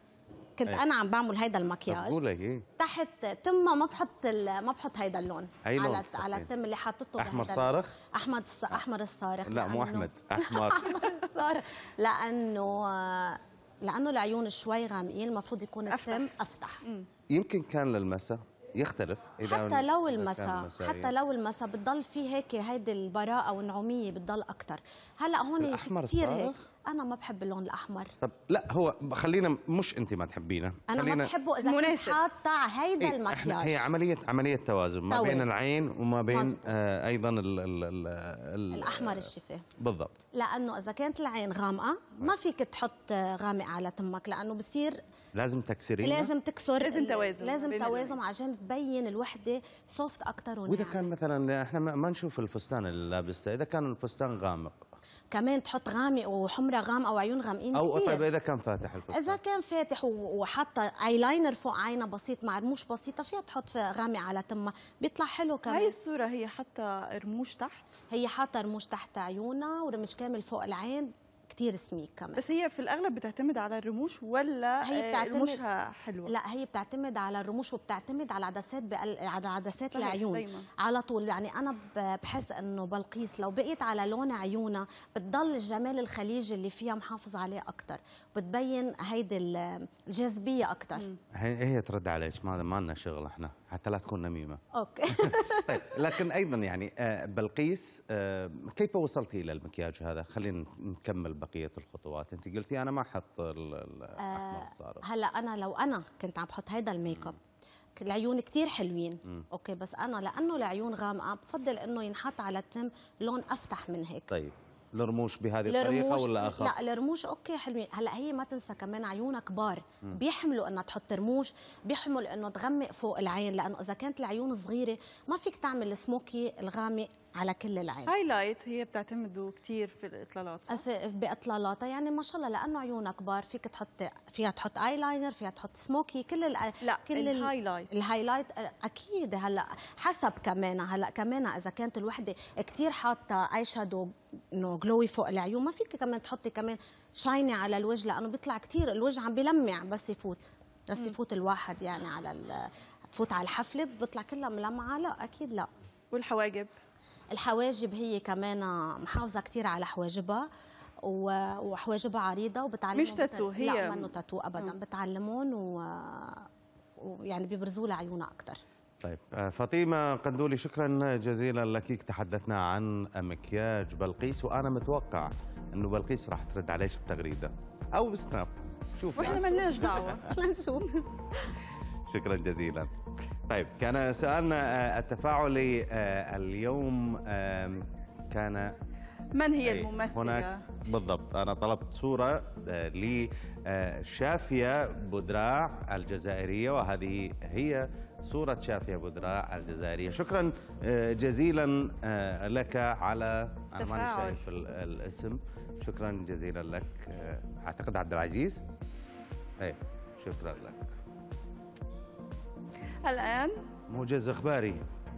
كنت أي. أنا عم بعمل هيدا المكياج إيه تحت تمه ما بحط ال- ما بحط هيدا اللون أي لون على بتحطين؟ على التم اللي حاطته بهيدا صارخ؟ أحمر الص- أحمر الصارخ لا مو لأنه- أحمد أحمر صارخ لأنه لأنه العيون شوي غامقين المفروض يكون أفتح. التم أفتح يمكن كان للمسا يختلف إذا حتى لو المسا. حتى لو المسا بتضل في هيك هيدي البراءة والنعومية بتضل أكثر هلأ هون في كثير هيك الصارخ؟ أنا ما بحب اللون الأحمر طب لا هو خلينا مش أنت ما تحبينه أنا ما بحبه إذا كنت. حاطة على هيدا إيه، إحنا هي المكياج عملية عملية توازن ما بين. العين وما بين. آه أيضا ال ال ال ال الأحمر الشفاه بالضبط لأنه إذا كانت العين غامقة ما فيك تحط غامق على تمك لأنه بصير لازم تكسرين لازم تكسر لازم ال- توازن لازم توازن. عشان تبين الوحدة سوفت أكثر وإذا وناعمة كان مثلا إحنا ما ما نشوف الفستان اللي لابسته إذا كان الفستان غامق كمان تحط غامق وحمرة غامقه وعيون غامقين أو كتير. طيب إذا كان فاتح الفستان. إذا كان فاتح و- وحاطه ايلاينر فوق عينها بسيط مع رموش بسيطة فيها تحط في غامق على تمها بيطلع حلو هاي كمان الصورة هي حتى رموش تحت؟ هي حاطة رموش تحت عيونها ورمش كامل فوق العين. كتير سميك كمان. بس هي في الأغلب بتعتمد على الرموش ولا هي آه، بتعتمد- رموشها حلوة؟ لا هي بتعتمد على الرموش وبتعتمد على عدسات بقل... على عدسات العيون. دايماً. على طول يعني أنا بحس إنه بلقيس لو بقيت على لون عيونها بتضل الجمال الخليجي اللي فيها محافظ عليه أكثر بتبين هيدي ال- الجاذبية أكثر هي هي ترد عليك ما ما لنا شغل إحنا حتى لا تكون نميمة. أوكي. طيب لكن أيضا يعني آه، بلقيس آه، كيف وصلتي إلى المكياج هذا؟ خلينا نكمل بقية الخطوات، انت قلتي أنا ما أحط ال- الاحمر الصارخ هلأ أنا لو أنا كنت عم بحط هيدا الميك اب العيون كتير حلوين. أوكي بس أنا لأنه العيون غامقة بفضل إنه ينحط على التم لون أفتح من هيك. طيب. الرموش بهذه الطريقة ولا اخف؟ لا الرموش أوكي حلوين. هلأ هي ما تنسى كمان عيونها كبار بيحملوا إنها تحط رموش بيحمل إنه تغمق فوق العين لأنه إذا كانت العيون صغيرة ما فيك تعمل السموكي الغامق على كل العين. هايلايت هي بتعتمدوا كثير في الإطلالات صح؟ في- باطلالاتها يعني ما شاء الله لأنه عيونها كبار فيك تحط فيها تحط اي لاينر فيها تحط سموكي كل ال لا كل ال- الهايلايت الهايلايت أكيد هلأ حسب كمان هلأ كمان إذا كانت الوحدة كتير حاطة اي شادو إنه جلوي فوق العيون. ما فيك كمان تحطي كمان شايني على الوجه لأنه بيطلع كتير. الوجه عم بيلمع بس يفوت بس يفوت الواحد يعني على تفوت على الحفلة. بتطلع كلها ملمعة؟ لا أكيد لا. والحواجب؟ الحواجب هي كمان محافظة كتير على حواجبها وحواجبها عريضة وبتعلمهم مش تاتو، هي- لا منه تاتو ابدا. بتعلمون و... ويعني بيبرزوا لها عيونها أكثر طيب. آه، فاطمة قندولي شكرا جزيلا لك. تحدثنا عن مكياج بلقيس وأنا متوقع إنه بلقيس راح ترد عليش بتغريدة أو بسناب. شوف. وإحنا مالناش دعوة. لنشوف شكرا جزيلا. طيب كان سؤالنا آه، التفاعلي آه، اليوم كان من هي أي، الممثلة؟ هناك بالضبط. أنا طلبت صورة آه، لشافيه بودراع الجزائرية وهذه هي صورة شافية بودراع الجزائرية. شكرا آه، جزيلا آه، لك على أنا ماني. شايف ال- الاسم. شكرا جزيلا لك آه، أعتقد عبد العزيز. اي شكرا لك. الآن؟ موجز إخباري.